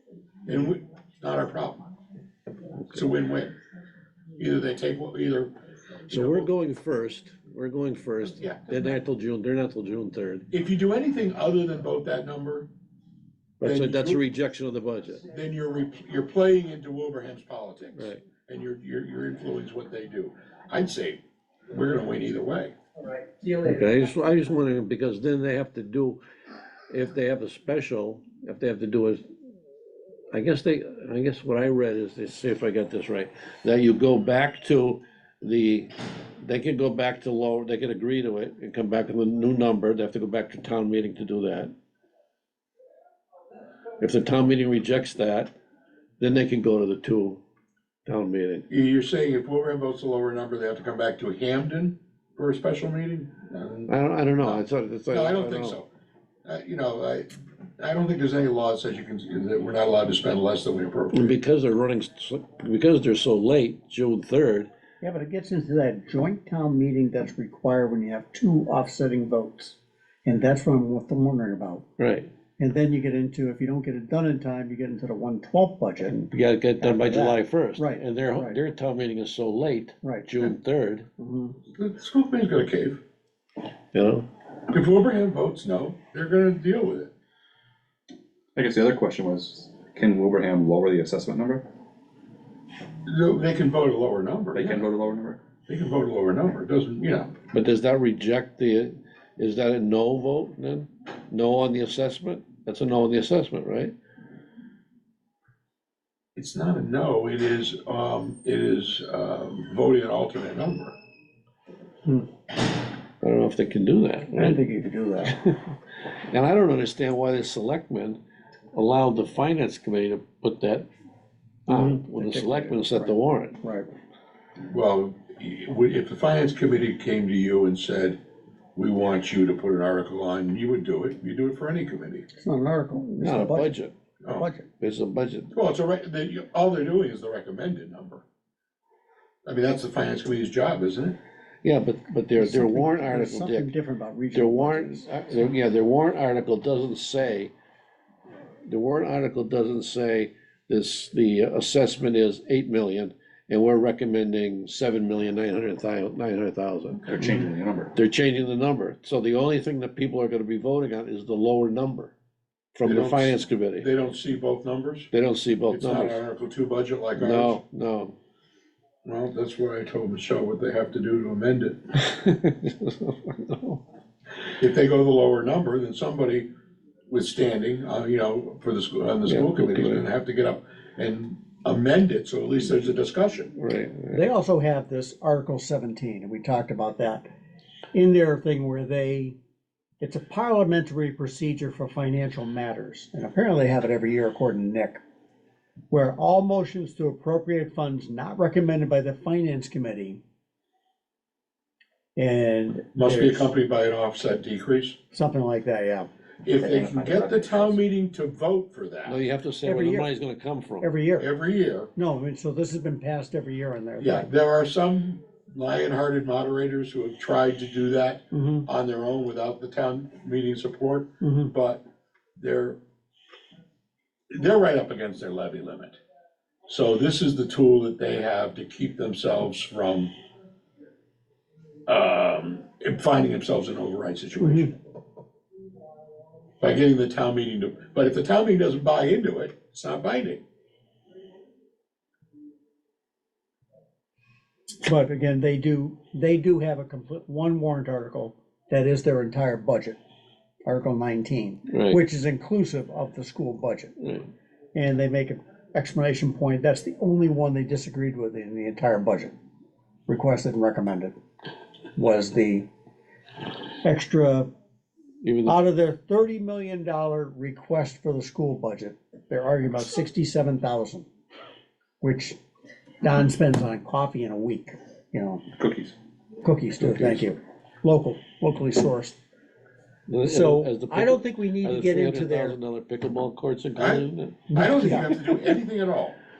and we, not our problem. It's a win-win. Either they take, what- either. So we're going first, we're going first, Yeah. they're not till June, they're not till June third. If you do anything other than vote that number, That's, a- Then that's a you- rejection of the budget, then you're, re- you're playing into Wilbraham's politics. right? And you're, you're, you're influencing what they do. I'd say, we're gonna win either way. Okay, I just, I just wondering, because then they have to do, if they have a special, if they have to do is, I guess they, I guess what I read is, let's see if I got this right, that you go back to the, they can go back to lower, they can agree to it and come back with a new number, they have to go back to town meeting to do that. If the town meeting rejects that, then they can go to the two town meeting. You- You're saying if Wilbraham votes a lower number, they have to come back to Hamden for a special meeting? Um, I don't, I don't know, it's, it's. No, I don't think so. Uh, you know, I, I don't think there's any law that says you can, that we're not allowed to spend less than we And appropriate. because they're running, s- because they're so late, June third, Yeah, but it gets into that joint town meeting that's required when you have two offsetting votes. And that's what I'm what I'm wondering about. right, And then you get into, if you don't get it done in time, you get into the one twelfth budget. you gotta get done by After that, July first. right, And their, right. their town meeting is so late, Right. June third, Mhm. The school committee's gonna cave. you know? If Wilbraham votes no, they're gonna deal with it. I guess the other question was, can Wilbraham lower the assessment number? No, They can vote a lower number. They can yeah. vote a lower number? They can vote a lower number. It doesn't, you know, But does that reject the, is that a no vote then? No on the assessment? That's a no on the assessment, right? it's not a no, it is, um, it is, um, voting an alternate number. I don't know if they can do that, I don't right? think you could do that. And I don't understand why the selectmen allowed the finance committee to put that on, when the Particularly, selectmen set the right. warrant. Right. Well, i- would- if the finance committee came to you and said, we want you to put an article on, you would do it. You do it for any committee. It's not an article. It's Not a budget, Oh. Budget. it's a budget. Well, it's a, rec- they, you- all they're doing is the recommended number. I mean, that's the finance committee's job, isn't it? Yeah, but, but their, There's their something- warrant there's article, Something Dick, different about their regional. warrant, budgets. uh, their- yeah, their warrant article doesn't say, the warrant article doesn't say this, the assessment is eight million, and we're recommending seven million nine hundred thousand, nine hundred thousand. They're changing the number. They're changing the number, so the only thing that people are gonna be voting on is the lower number They from the don't s- finance committee. They don't see both numbers? They don't see both It's not an numbers. Article Two budget like ours? No, no. Well, that's why I told Michelle what they have to do to amend it. If they go to the lower number, then somebody withstanding, uh, you know, for the school, on the Yeah, school committee, is okay. gonna have to get up and amend it, so at least there's a discussion. Right, They also have this Article seventeen, and we talked about that, in their thing where they, it's a parliamentary procedure for financial matters, and apparently they have it every year according to Nick, where all motions to appropriate funds not recommended by the Finance Committee and Must be there's accompanied by an offset decrease. something like that, yeah, If they can get the town meeting to vote for no, that you have to say where Every the year. money's gonna come from. every year. every year, No, I mean, so this has been passed every year on there. Yeah, there are some lion-hearted moderators who have tried to do that Mm-hmm, on their own without the town meeting support, mm-hmm. but they're, they're right up against their levy limit. So this is the tool that they have to keep themselves from, um, finding themselves in an override situation. By getting the town meeting to, but if the town meeting doesn't buy into it, it's not binding. But again, they do, they do have a complete, one warrant article that is their entire budget, Article nineteen, Right. which is inclusive of the school budget. Right. And they make an explanation point, that's the only one they disagreed with in the entire budget. Requested and recommended was the extra, Even though, out of their thirty million dollar request for the school budget, they're arguing about sixty-seven thousand, which Don spends on coffee in a week, you know. Cookies. Cookies, too, thank you. Local, locally sourced. as So the I don't think we need Are to the get into $300,000 there. pickleball courts included in it? I don't think you have to do anything at all.